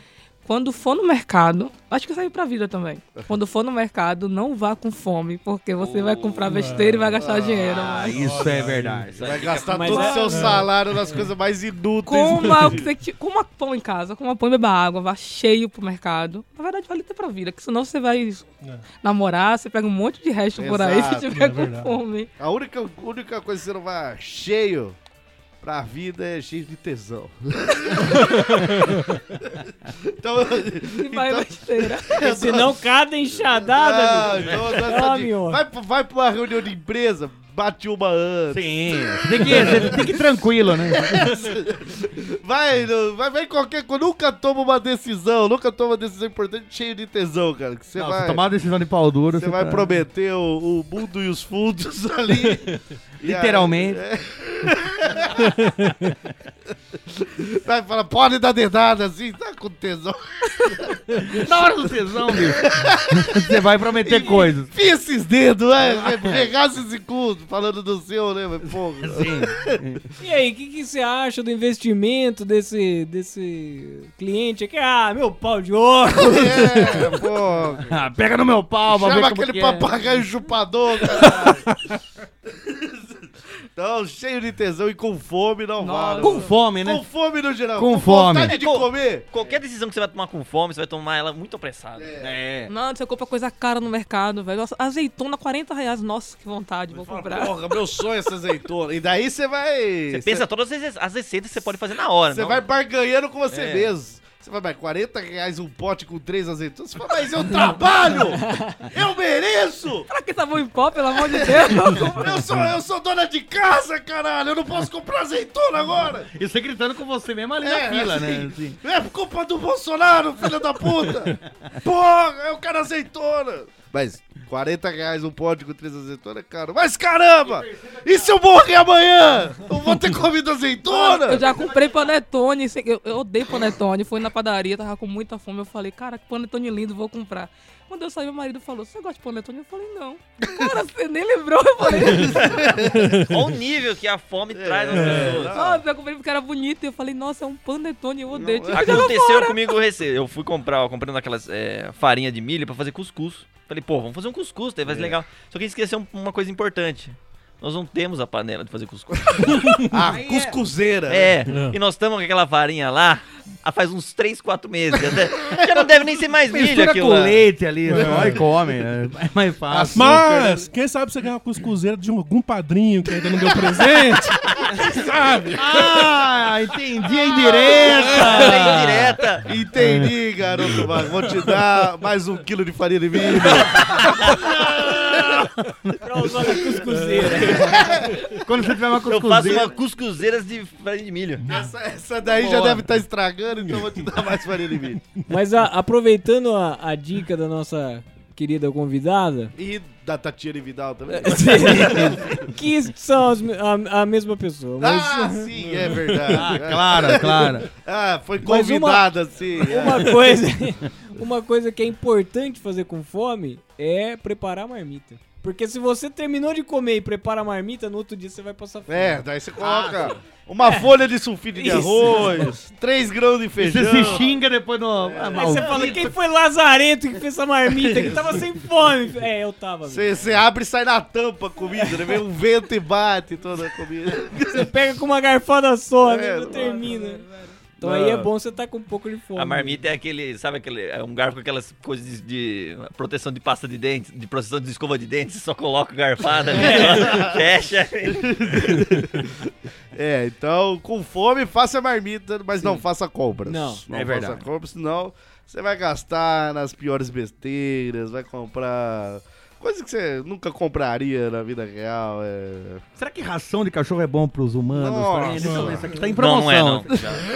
Quando for no mercado, acho que serve pra vida também. Quando for no mercado, não vá com fome, porque você vai comprar besteira e vai gastar dinheiro. Ah, mano. isso é verdade. Você vai gastar mas todo o é- seu salário nas coisas mais inúteis. Coma o que você ti- coma pão em casa, coma pão e beba água, vá cheio pro mercado. Na verdade, vale ter pra vida, que senão você vai namorar, você pega um monte de resto por aí se Exato, tiver é com verdade. fome. A única, única coisa que você não vai cheio pra vida é cheio de tesão. então, E vai Então- besteira. Senão cada enxadada. Ah, amigo. então eu dou essa Ah, dica. meu. vai, pra- vai pra uma reunião de empresa, bate uma antes. Sim. Você tem que, você tem que ir tranquilo, né? Vai, no- vai, vai em qualquer coisa. Nunca toma uma decisão, nunca toma uma decisão importante cheio de tesão, cara. Que você Não, vai, se tomar uma decisão de pau duro, você vai tá- prometer o, o mundo e os fundos ali. E aí- Literalmente. é. vai falar, pode dar dedada assim, tá com tesão. Na hora do tesão, bicho. Você vai prometer coisas. Fia esses dedos, é, regaça esse cu, falando do seu, né? Mas, pô, E aí, o que, que você acha do investimento desse, desse cliente aqui? Ah, meu pau de ouro! é, pô. Ah, pega no meu pau, pra ver Chama como aquele que é. papagaio chupador, caralho. Então, cheio de tesão e com fome não vale. Com fome, Com né? fome no geral. Com vontade fome. de É, com- comer. Qualquer decisão que você vai tomar com fome, você vai tomar ela muito apressada. Né? É. Não, você compra coisa cara no mercado, velho. Nossa, azeitona, 40 reais. Nossa, que vontade, vou comprar. Porra, meu sonho é essa azeitona. E daí você vai... Você pensa todas as rece- as receitas que você pode fazer na hora. Você não? vai barganhando com você É. mesmo. Você vai, mas 40 reais um pote com três azeitonas? Você fala, mas eu trabalho! eu mereço! Pra que sabão em pó, um pelo amor de Deus? Eu sou, eu sou dona de casa, caralho! Eu não posso comprar azeitona agora! E você gritando com você mesmo ali É, na fila, assim. né? Assim. É por culpa do Bolsonaro, filho da puta! Porra, eu quero azeitona! Mas 40 reais um pote com três azeitonas é caro. Mas caramba! E se eu morrer amanhã? Eu vou ter comido Eu azeitona? já comprei panetone, sei que eu, eu odeio panetone, fui na padaria, tava com muita fome, eu falei, cara, que panetone lindo, vou comprar. Quando eu saí, meu marido falou, você gosta de panetone? Eu falei, não. Cara, você nem lembrou, eu falei, Olha o nível que a fome traz nas pessoas. nossa, eu comprei porque era bonito, e eu falei, nossa, é um panetone, eu odeio. é. Tipo, Aconteceu comigo recente. Eu fui comprar, eu comprei aquelas é, farinha de milho pra fazer cuscuz. Falei, pô, vamos fazer um cuscuz, daí vai ser legal. Só que esqueceu um- uma coisa importante. Nós não temos a panela de fazer cuscuz. Ah, cuscuzeira! né? é, e nós estamos com aquela farinha lá há faz uns 3, 4 meses. Até, já não deve nem ser mais milho Mistura aquilo com lá. leite ali, só e come. Né? É mais fácil. Mas, quem sabe você ganha uma cuscuzeira de algum padrinho que ainda não deu presente? Quem sabe? Ah, entendi a indireta. Farinha Ah. direta. Entendi, garoto Mago. Vou te dar mais um quilo de farinha de milho. Pra usar na cuscuzeira. Quando você tiver uma Eu faço cuscuzeira... uma cuscuzeira de farinha de milho. Essa, essa daí já deve estar estragando, então eu vou te dar mais farinha de milho. Mas a- aproveitando a, a dica da nossa querida convidada, E da Tatiana Vidal também. que são as me- a, a mesma pessoa. Mas Ah, sim, é verdade. Ah, claro, claro. Ah, foi Mas uma- convidada, sim. é. uma coisa, uma coisa que é importante fazer com fome é preparar a marmita. Porque se você terminou de comer e prepara a marmita, no outro dia você vai passar fome. É, daí você coloca uma folha de sulfite de Isso. arroz, três grãos de Você feijão. se xinga depois no... Ah, Aí você maldito. fala, quem foi lazarento que fez essa marmita? Que tava sem fome. É, eu tava. velho. Você você abre e sai na tampa a comida, né? Vem um vento e bate toda a comida. Você pega com uma garfada só, É, né? Não mano. termina. Então aí é bom você tá com um pouco de fome. A marmita é aquele, sabe aquele, é um garfo com aquelas coisas de, de proteção de pasta de dente, de proteção de escova de dente, você só coloca garfada, fecha. É, então, com fome, faça marmita, mas não faça compras. Não, não é faça verdade. compras, senão você vai gastar nas piores besteiras, vai comprar coisas que você nunca compraria na vida real. É... Será que ração de cachorro é bom pros humanos? Nossa. também? Eles também- Isso aqui tá em Não, promoção. não é, não.